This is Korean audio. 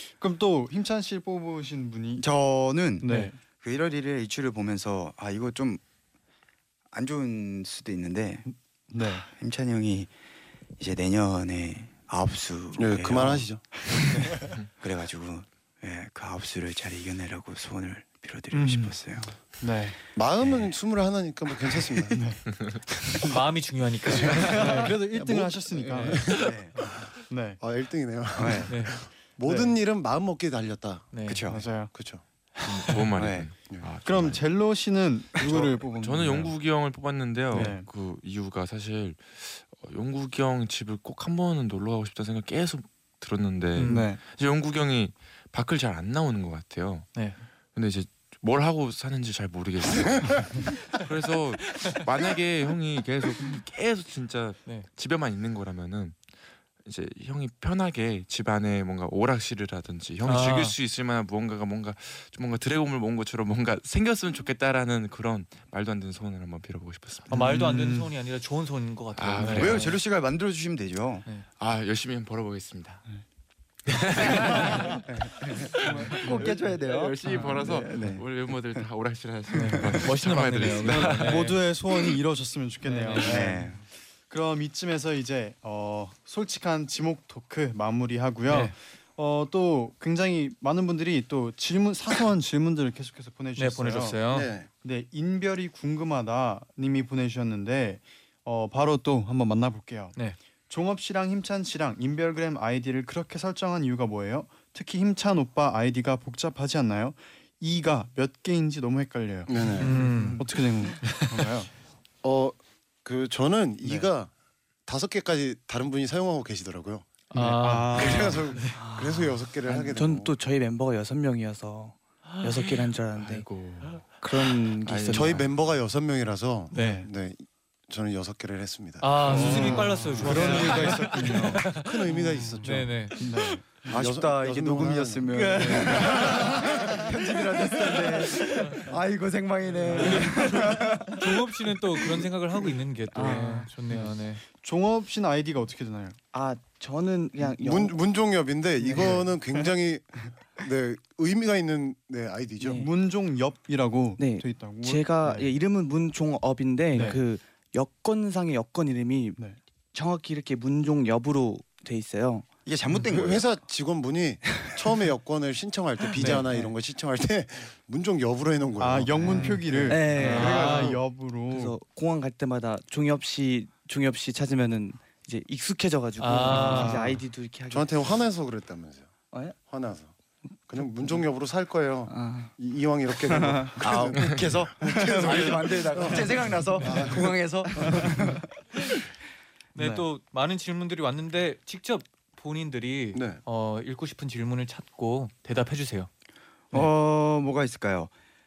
그럼 또 힘찬 씨 뽑으신 분이 저는 네. 그 1월 1일 일출을 보면서 아 이거 좀 안 좋은 수도 있는데 네. 임찬 형이 이제 내년에 아홉 수 네, 그만하시죠. 그래가지고 예, 그 아홉 수를 잘 이겨내라고 소원을 빌어드리고 음. 싶었어요. 네. 마음은 21이니까 뭐 괜찮습니다. 그럼 마음이 중요하니까. 네, 그래도 1등을 뭐- 하셨으니까. 네. 네. 아 1등이네요. 네. 네. 모든 일은 마음 먹기에 달렸다. 네. 그렇죠. 맞아요. 그렇죠. 좋은 말이에요. 네. 아, 그럼 정말. 젤로 씨는 누구를 뽑은 네. 저는 건가요? 영국이 형을 뽑았는데요. 네. 그 이유가 사실 어, 영국이 형 집을 꼭 한 번은 놀러 가고 싶다는 생각 계속 들었는데 음. 네. 이제 영국이 형이 밖을 잘 안 나오는 것 같아요. 네. 근데 이제 뭘 하고 사는지 잘 모르겠어요. 그래서 만약에 형이 계속 계속 진짜 네. 집에만 있는 거라면은 이제 형이 편하게 집 안에 뭔가 오락실을 하든지 형이 아. 즐길 수 있을 만한 무언가가 뭔가 좀 뭔가 드래곤을 모은 것처럼 뭔가 생겼으면 좋겠다라는 그런 말도 안 되는 소원을 한번 빌어보고 싶었습니다. 아, 말도 안 되는 음. 소원이 아니라 좋은 소원인 것 같아요. 아, 네. 그래요? 왜요? 제로 씨가 만들어 주시면 되죠. 아 열심히 한번 벌어보겠습니다. 꼭 깨줘야 돼요. 열심히 벌어서 네, 네. 우리 멤버들 다 오락실 하시면 네. 멋있는 참 말이네요. 네. 모두의 소원이 이루어졌으면 좋겠네요. 네. 네. 그럼 이쯤에서 이제 어, 솔직한 지목 토크 마무리하고요. 네. 어, 또 굉장히 많은 분들이 또 질문 사소한 질문들을 계속해서 네 보내주셨어요. 보내줬어요. 네. 네, 인별이 궁금하다 님이 보내주셨는데 어, 바로 또 한번 만나볼게요. 네. 종업 씨랑 힘찬 씨랑 인별그램 아이디를 그렇게 설정한 이유가 뭐예요? 특히 힘찬 오빠 아이디가 복잡하지 않나요? 이가 몇 개인지 너무 헷갈려요. 네네. 음. 어떻게 된 건가요? 어 그 저는 네. 이가 다섯 개까지 다른 분이 사용하고 계시더라고요. 네. 아, 그래서 그래서 여섯 개를 하게 되고. 아. 전또 저희 멤버가 여섯 명이어서 여섯 개를 한 줄 알았는데 아이고 그런 게 아니, 있었네요. 저희 멤버가 여섯 명이라서 네. 네 저는 여섯 개를 했습니다. 아 수습이 빨랐어요. 그런 좋았어요. 이유가 있었군요. 큰 의미가 있었죠. 네네. 네. 아쉽다 여섯- 이게 여섯 명을 녹음이었으면 편집이라도 했을 텐데 아이고 생망이네 종업 씨는 또 그런 생각을 하고 있는 게 또 아. 좋네요. 네. 종업 씨는 아이디가 어떻게 되나요? 아 저는 그냥 영... 네. 문 문종엽인데 이거는 굉장히 네 의미가 있는 네 아이디죠. 음. 네. 문종엽이라고 네. 돼 있다고. 제가 네. 예, 이름은 문종업인데 네. 그 여권상의 여권 이름이 네. 정확히 이렇게 문종엽으로 돼 있어요. 이게 잘못된 그 거예요 회사 직원분이 처음에 여권을 신청할 때 비자나 네. 이런 거 신청할 때 문종 여부로 해놓은 거예요. 아 영문 표기를 네. 아, 그래가지고- 엽으로. 그래서 공항 갈 때마다 종엽 씨 종엽 씨 찾으면은 이제 익숙해져가지고 아. 이제 아이디도 이렇게 하게. 저한테 화내서 그랬다면서요. 어, 예? 화나서 그냥 문종 여부로 살 거예요. 아. 이, 이왕 이렇게 된 거. 아 욱해서 아이디 만들다가 갑자기 생각나서 공항에서 네, 네. 또 많은 질문들이 왔는데 직접 본인들이 네. 어, 읽고 싶은 질문을 찾고 대답해 주세요. 어 뭐가 있을까요